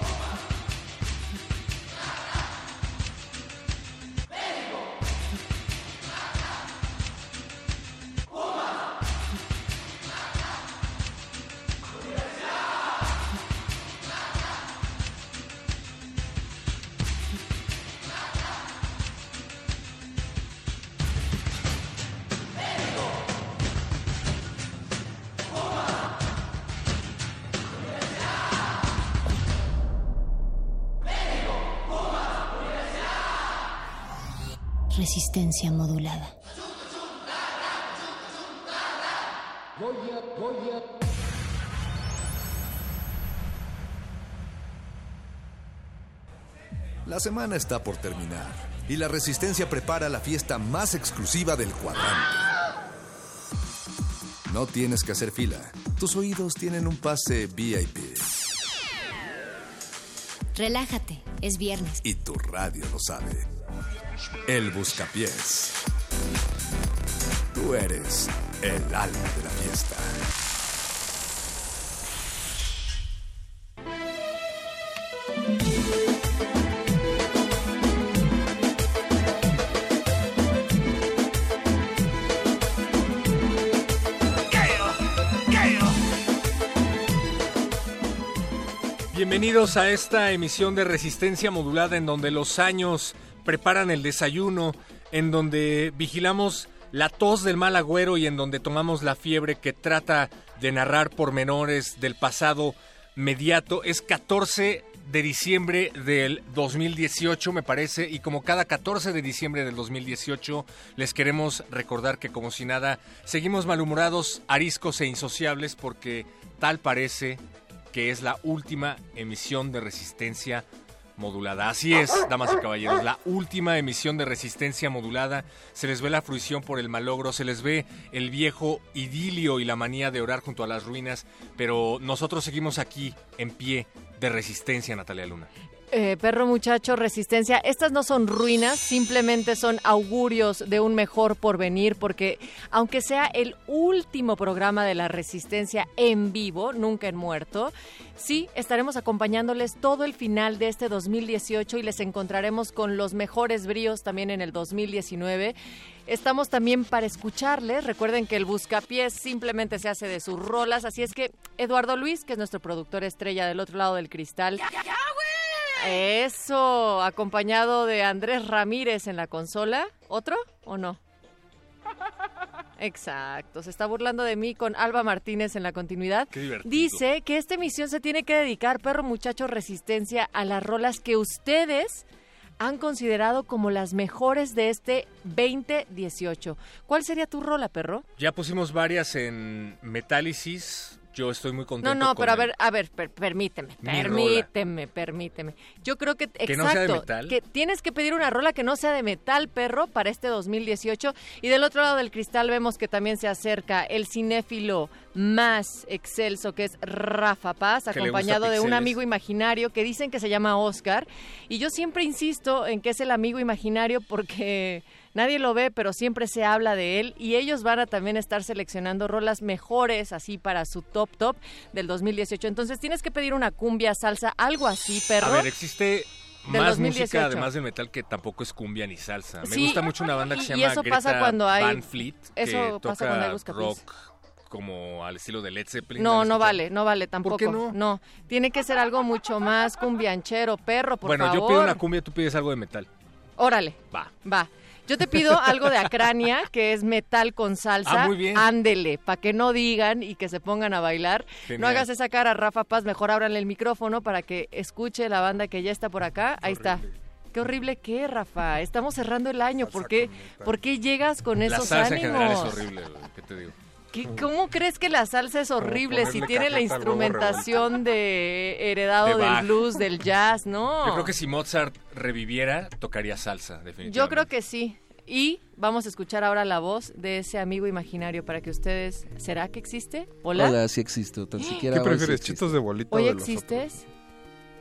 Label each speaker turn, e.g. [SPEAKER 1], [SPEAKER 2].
[SPEAKER 1] Modulada.
[SPEAKER 2] La semana está por terminar y la Resistencia prepara la fiesta más exclusiva del cuadrante. No tienes que hacer fila. Tus oídos tienen un pase VIP
[SPEAKER 1] Relájate, es viernes.
[SPEAKER 2] y tu radio lo sabe. El Buscapiés. Tú eres el alma de la fiesta.
[SPEAKER 3] Bienvenidos a esta emisión de Resistencia Modulada en donde los años preparan el desayuno, en donde vigilamos la tos del mal agüero y en donde tomamos la fiebre que trata de narrar pormenores del pasado mediato. Es 14 de diciembre del 2018, me parece, y como cada 14 de diciembre del 2018, les queremos recordar que como si nada, seguimos malhumorados, ariscos e insociables porque tal parece que es la última emisión de Resistencia Modulada. Así es, damas y caballeros, la última emisión de Resistencia Modulada. Se les ve la fruición por el malogro, se les ve el viejo idilio y la manía de orar junto a las ruinas, pero nosotros seguimos aquí en pie de resistencia, Natalia Luna.
[SPEAKER 4] Eh, perro muchacho, resistencia. Estas no son ruinas, simplemente son augurios de un mejor porvenir, porque aunque sea el último programa de la resistencia en vivo, nunca en muerto, sí estaremos acompañándoles todo el final de este 2018 y les encontraremos con los mejores bríos también en el 2019. Estamos también para escucharles. Recuerden que el buscapiés simplemente se hace de sus rolas. Así es que Eduardo Luis, que es nuestro productor estrella del otro lado del cristal. Eso, acompañado de Andrés Ramírez en la consola. ¿Otro o no? Exacto, se está burlando de mí con Alba Martínez en la continuidad.
[SPEAKER 3] Qué divertido.
[SPEAKER 4] Dice que esta emisión se tiene que dedicar, perro muchacho resistencia, a las rolas que ustedes han considerado como las mejores de este 2018. ¿Cuál sería tu rola, perro?
[SPEAKER 3] Ya pusimos varias en Metálisis, yo estoy muy contento.
[SPEAKER 4] No, no, pero a ver, a ver, per- permíteme, permíteme, permíteme. Yo creo que,
[SPEAKER 3] ¿Que
[SPEAKER 4] exacto,
[SPEAKER 3] no sea de metal?
[SPEAKER 4] que tienes que pedir una rola que no sea de metal, perro, para este 2018. Y del otro lado del cristal vemos que también se acerca el cinéfilo más excelso, que es Rafa Paz, acompañado de un amigo imaginario que dicen que se llama Oscar. Y yo siempre insisto en que es el amigo imaginario porque nadie lo ve, pero siempre se habla de él. Y ellos van a también estar seleccionando rolas mejores, así para su top top del 2018. Entonces tienes que pedir una cumbia, salsa, algo así, perro.
[SPEAKER 3] A ver, existe más
[SPEAKER 4] 2018.
[SPEAKER 3] música además del metal que tampoco es cumbia ni salsa. Me gusta mucho una banda que se
[SPEAKER 4] y
[SPEAKER 3] llama
[SPEAKER 4] eso
[SPEAKER 3] Greta
[SPEAKER 4] pasa cuando hay-
[SPEAKER 3] Van Fleet, que
[SPEAKER 4] eso
[SPEAKER 3] toca
[SPEAKER 4] pasa cuando hay buscapiés.
[SPEAKER 3] rock como al estilo de Led Zeppelin.
[SPEAKER 4] No,
[SPEAKER 3] ¿la han
[SPEAKER 4] no vale, no vale tampoco.
[SPEAKER 3] qué no?
[SPEAKER 4] tiene que ser algo mucho más cumbianchero, perro, por
[SPEAKER 3] bueno,
[SPEAKER 4] favor.
[SPEAKER 3] yo pido una cumbia, tú pides algo de metal.
[SPEAKER 4] Órale,
[SPEAKER 3] Va.
[SPEAKER 4] va. Yo te pido algo de Acrania, que es metal con salsa.
[SPEAKER 3] Ah, muy bien.
[SPEAKER 4] Ándele, para que no digan y que se pongan a bailar. No hagas esa cara, Rafa Paz. Mejor ábranle el micrófono para que escuche la banda que ya está por acá. Ahí está. Qué horrible que, Rafa. Estamos cerrando el año. ¿Por qué, ¿Por qué llegas con
[SPEAKER 3] La
[SPEAKER 4] esos
[SPEAKER 3] salsa en general es
[SPEAKER 4] ánimos?
[SPEAKER 3] horrible, ¿qué te digo?
[SPEAKER 4] ¿Qué- ¿Cómo crees que la salsa es horrible si tiene la instrumentación de heredado
[SPEAKER 3] De
[SPEAKER 4] del blues, del jazz? No.
[SPEAKER 3] Yo creo que si Mozart reviviera, tocaría salsa, definitivamente.
[SPEAKER 4] Yo creo que sí. Y vamos a escuchar ahora la voz de ese amigo imaginario para que ustedes... ¿Será que existe? Hola.
[SPEAKER 5] Hola, sí existo, tan siquiera
[SPEAKER 6] ¿Qué
[SPEAKER 5] sí
[SPEAKER 6] prefieres,
[SPEAKER 5] existe.
[SPEAKER 6] chetos de bolita
[SPEAKER 4] ¿Hoy
[SPEAKER 6] o de los
[SPEAKER 4] existes?